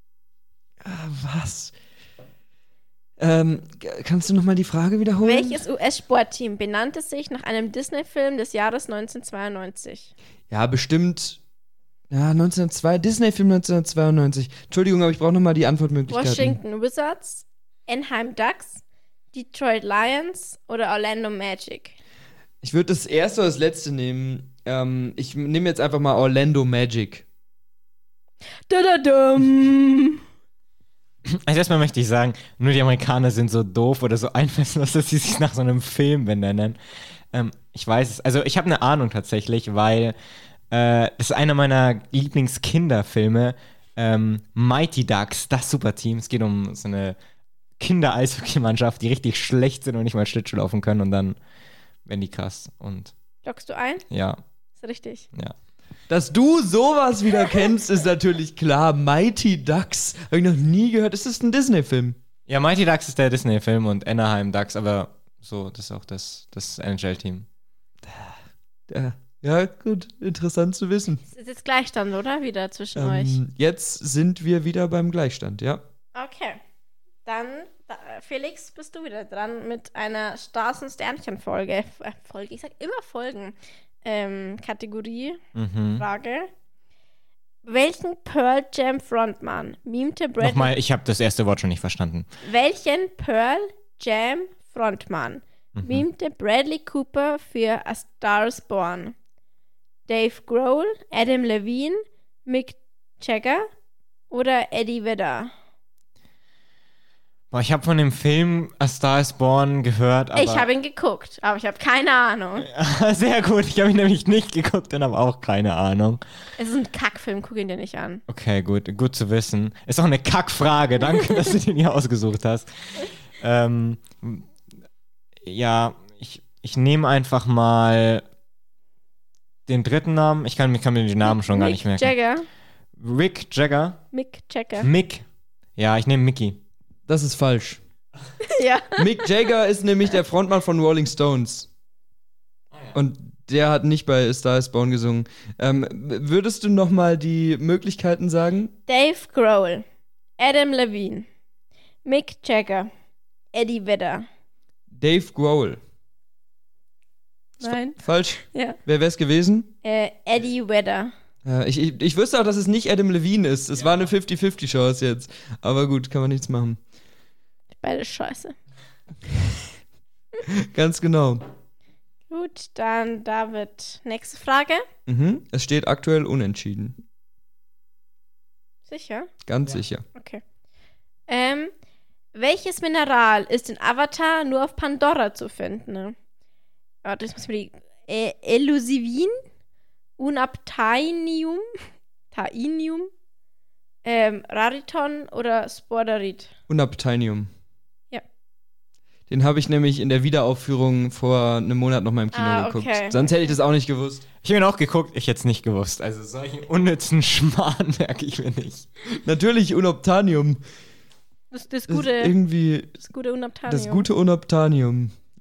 Ah, Was? Ähm, g- kannst du nochmal die Frage wiederholen? Welches US-Sportteam benannte sich nach einem Disney-Film des Jahres 1992? Ja, bestimmt. Ja, 1902, Disney-Film 1992. Entschuldigung, aber ich brauche nochmal die Antwortmöglichkeiten. Washington Wizards, Anaheim Ducks, Detroit Lions oder Orlando Magic? Ich würde das erste oder das letzte nehmen. Ähm, ich nehme jetzt einfach mal Orlando Magic. Dadadum. Also erstmal möchte ich sagen, nur die Amerikaner sind so doof oder so einfallslos, dass sie sich nach so einem Film benennen. Ähm, ich weiß es. Also ich habe eine Ahnung tatsächlich, weil äh, das ist einer meiner Lieblingskinderfilme. Ähm, Mighty Ducks, das Superteam. Es geht um so eine Kinder-Eishockey-Mannschaft, die richtig schlecht sind und nicht mal Schlittschuh laufen können und dann werden die krass. Und Lockst du ein? ja, Ist richtig. ja. Dass du sowas wieder kennst, ist natürlich klar. Mighty Ducks. Habe ich noch nie gehört. Ist das ein Disney-Film? Ja, Mighty Ducks ist der Disney-Film und Anaheim Ducks, aber so, das ist auch das, das NHL-Team. Ja. ja, gut. Interessant zu wissen. Es ist jetzt Gleichstand, oder? Wieder zwischen euch. Ähm, jetzt sind wir wieder beim Gleichstand, ja? Okay. Dann, da, Felix, bist du wieder dran mit einer Stars- und Sternchen-Folge. F- äh, Folge, ich sag immer Folgen. Ähm, Kategorie, Mhm. Frage. Welchen Pearl Jam Frontmann mimte Bradley Nochmal, ich habe das erste Wort schon nicht verstanden. Welchen Pearl Jam Frontmann mimte Bradley Cooper für A Star is Born? Dave Grohl, Adam Levine, Mick Jagger oder Eddie Vedder? Boah, ich habe von dem Film A Star is Born gehört, aber. ich habe ihn geguckt, aber ich habe keine Ahnung. Sehr gut, ich habe ihn nämlich nicht geguckt und habe auch keine Ahnung. Es ist ein Kackfilm, guck ihn dir nicht an. Okay, gut, gut zu wissen. Ist auch eine Kackfrage, danke, dass du den hier ausgesucht hast. Ähm, ja, ich, ich nehme einfach mal den dritten Namen, ich kann, ich kann mir die Namen schon gar Mick nicht merken. Hm? Jagger. Rick Jagger. Mick Jagger. Mick. Ja, ich nehme Mickey. Das ist falsch. ja. Mick Jagger ist nämlich der Frontmann von Rolling Stones. Und der hat nicht bei A Star is Born gesungen. Ähm, würdest du nochmal die Möglichkeiten sagen? Dave Grohl. Adam Levine. Mick Jagger. Eddie Vedder. Dave Grohl. Nein. Falsch. Ja. Wer wär's gewesen? Äh, Eddie Vedder. Äh, ich, ich, ich wüsste auch, dass es nicht Adam Levine ist. Es war eine 50-50-Chance jetzt. Aber gut, kann man nichts machen. Beide scheiße. Ganz genau. Gut, dann David. Nächste Frage. Mhm. Es steht aktuell unentschieden. Sicher? Ganz sicher. Okay. Ähm, welches Mineral ist in Avatar nur auf Pandora zu finden? Ne? Warte, jetzt muss ich mir die. Äh, Elusivin? Unabtainium? Tainium? Ähm, Rariton oder Spordarit? Unabteinium. Ja. Den habe ich nämlich in der Wiederaufführung vor einem Monat nochmal im Kino Ah, geguckt. okay. Sonst hätte ich das auch nicht gewusst. Ich habe ihn auch geguckt, ich hätte es nicht gewusst. Also solchen unnützen Schmarrn merke ich mir nicht. Natürlich Unobtanium. Das, das Das ist gute, irgendwie das gute Unabtainium. das gute Unobtanium.